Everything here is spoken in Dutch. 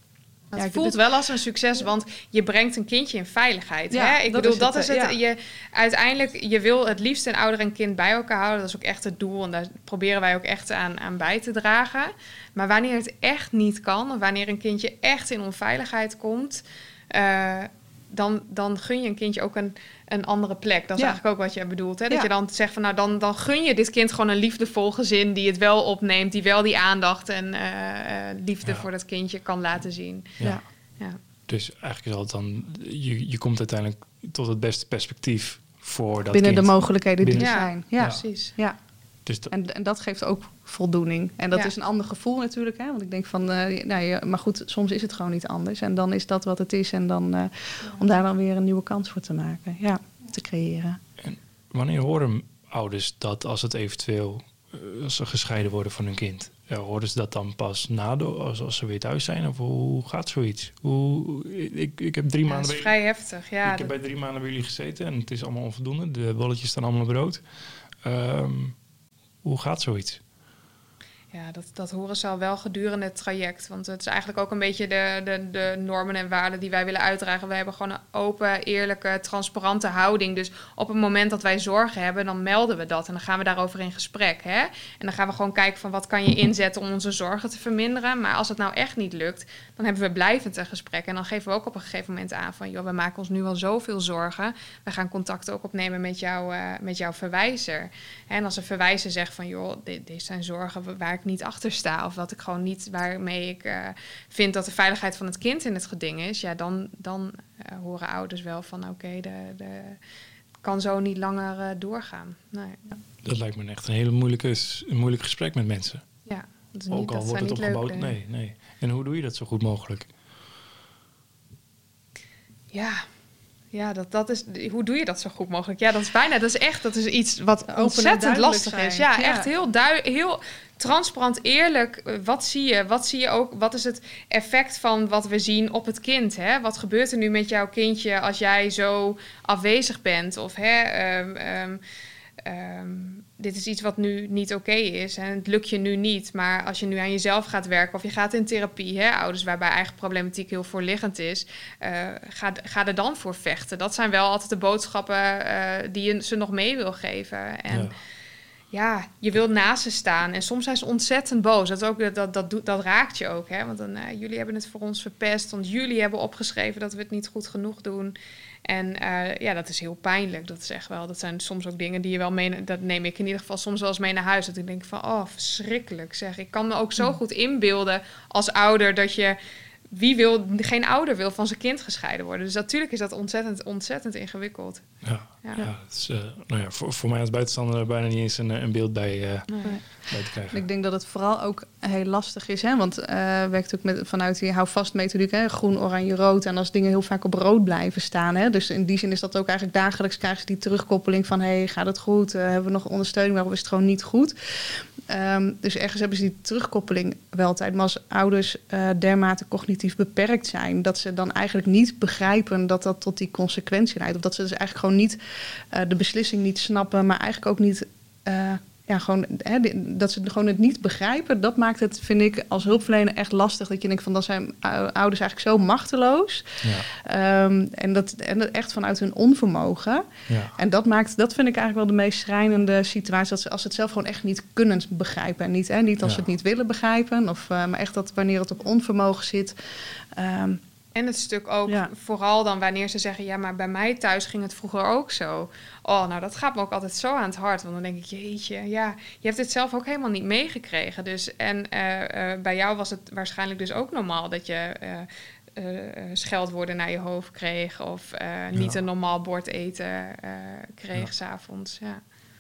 het ja, voelt wel als een succes, want je brengt een kindje in veiligheid. Ja, hè? Ik bedoel, dat is het. Ja. Je, uiteindelijk, je wil het liefst een ouder en kind bij elkaar houden. Dat is ook echt het doel. En daar proberen wij ook echt aan, aan bij te dragen. Maar wanneer het echt niet kan, of wanneer een kindje echt in onveiligheid komt, uh, dan, dan gun je een kindje ook een, een andere plek. Dat is eigenlijk ook wat je bedoelt. Hè? Dat je dan zegt van nou, dan, dan gun je dit kind gewoon een liefdevol gezin die het wel opneemt, die wel die aandacht en uh, liefde voor dat kindje kan laten zien. Ja. ja. Dus eigenlijk is het dan, je, je komt uiteindelijk tot het beste perspectief voor dat Binnen kind. de mogelijkheden die er zijn. Ja, precies. Ja. Dus en, en dat geeft ook voldoening. En dat is een ander gevoel natuurlijk. Hè? Want ik denk van, uh, nou ja, maar goed, soms is het gewoon niet anders. En dan is dat wat het is. En dan uh, om daar dan weer een nieuwe kans voor te maken. Ja, te creëren. En wanneer horen ouders dat als het eventueel uh, als ze gescheiden worden van hun kind? Ja, horen ze dat dan pas na de, als, als ze weer thuis zijn? Of hoe gaat zoiets? Hoe, ik, ik heb drie ja, maanden. Dat is vrij heftig, ja. Ik heb bij drie maanden bij jullie gezeten en het is allemaal onvoldoende. De bolletjes staan allemaal brood. Um, hoe gaat zoiets? Ja, dat, dat horen ze al wel gedurende het traject. Want het is eigenlijk ook een beetje de, de, de normen en waarden die wij willen uitdragen. We hebben gewoon een open, eerlijke, transparante houding. Dus op het moment dat wij zorgen hebben, dan melden we dat. En dan gaan we daarover in gesprek. Hè? En dan gaan we gewoon kijken van wat kan je inzetten om onze zorgen te verminderen. Maar als het nou echt niet lukt, dan hebben we blijvend een gesprek. En dan geven we ook op een gegeven moment aan van... joh, we maken ons nu al zoveel zorgen. We gaan contact ook opnemen met, jou, uh, met jouw verwijzer. En als een verwijzer zegt van... joh, dit, dit zijn zorgen waar ik niet achter sta... of wat ik gewoon niet waarmee ik uh, vind dat de veiligheid van het kind in het geding is... ja, dan, dan uh, horen ouders wel van oké, okay, de, de kan zo niet langer doorgaan. Nee. Dat lijkt me echt een hele moeilijke, een moeilijk gesprek met mensen. Ja, dat is niet, Ook al dat wordt het opgebouwd. Nee, nee. En hoe doe je dat zo goed mogelijk? Ja, ja, dat, dat is, hoe doe je dat zo goed mogelijk? Ja, dat is bijna, dat is echt, dat is iets wat ontzettend lastig zijn. is. Ja, ja, echt heel, heel transparant, eerlijk. Wat zie je? Wat zie je ook? Wat is het effect van wat we zien op het kind? Hè? Wat gebeurt er nu met jouw kindje als jij zo afwezig bent? Of hè, um, um, um, dit is iets wat nu niet oké okay is en het lukt je nu niet. Maar als je nu aan jezelf gaat werken of je gaat in therapie, hè, ouders waarbij eigen problematiek heel voorliggend is, uh, ga, ga er dan voor vechten. Dat zijn wel altijd de boodschappen uh, die je ze nog mee wil geven. En ja. ja. je wilt naast ze staan. En soms zijn ze ontzettend boos. Dat, ook, dat, dat, dat, dat raakt je ook. Hè? Want dan, uh, jullie hebben het voor ons verpest, want jullie hebben opgeschreven dat we het niet goed genoeg doen. En uh, ja, dat is heel pijnlijk. Dat is echt wel. Dat zijn soms ook dingen die je wel mee. Dat neem ik in ieder geval soms wel eens mee naar huis. Dat ik denk van, oh, verschrikkelijk zeg. Ik kan me ook zo goed inbeelden als ouder dat je wie wil, geen ouder wil van zijn kind gescheiden worden. Dus natuurlijk is dat ontzettend, ontzettend ingewikkeld. Ja, ja. ja is, uh, nou ja voor, voor mij als buitenstander bijna niet eens een, een beeld bij, uh, nee. bij te krijgen. Ik denk dat het vooral ook heel lastig is, hè? want uh, werkt ook met, vanuit die hou vast methodiek, hè? groen, oranje, rood. En als dingen heel vaak op rood blijven staan, hè? dus in die zin is dat ook eigenlijk dagelijks krijgen ze die terugkoppeling van, hey, gaat het goed? hebben we nog ondersteuning? Waarom is het gewoon niet goed? Um, dus ergens hebben ze die terugkoppeling wel altijd. Maar als ouders dermate cognitief beperkt zijn, dat ze dan eigenlijk niet begrijpen dat dat tot die consequentie leidt. Of dat ze dus eigenlijk gewoon niet de beslissing niet snappen, maar eigenlijk ook niet. Ja, gewoon, hè, dat ze gewoon het niet begrijpen, dat maakt het, vind ik, als hulpverlener echt lastig. Dat je denkt van, dan zijn ouders eigenlijk zo machteloos. Ja. Um, en, dat, en dat echt vanuit hun onvermogen. Ja. En dat maakt, dat vind ik eigenlijk wel de meest schrijnende situatie. Dat ze, als ze het zelf gewoon echt niet kunnen begrijpen. En niet, hè, niet als ze het niet willen begrijpen. Of, uh, maar echt dat wanneer het op onvermogen zit. Um, en het stuk ook, ja. vooral dan wanneer ze zeggen: Ja, maar bij mij thuis ging het vroeger ook zo. Oh, nou, dat gaat me ook altijd zo aan het hart. Want dan denk ik: Jeetje, ja, je hebt het zelf ook helemaal niet meegekregen. Dus, en uh, uh, bij jou was het waarschijnlijk dus ook normaal dat je uh, scheldwoorden naar je hoofd kreeg. Of niet ja. een normaal bord eten kreeg ja. s'avonds. Ja.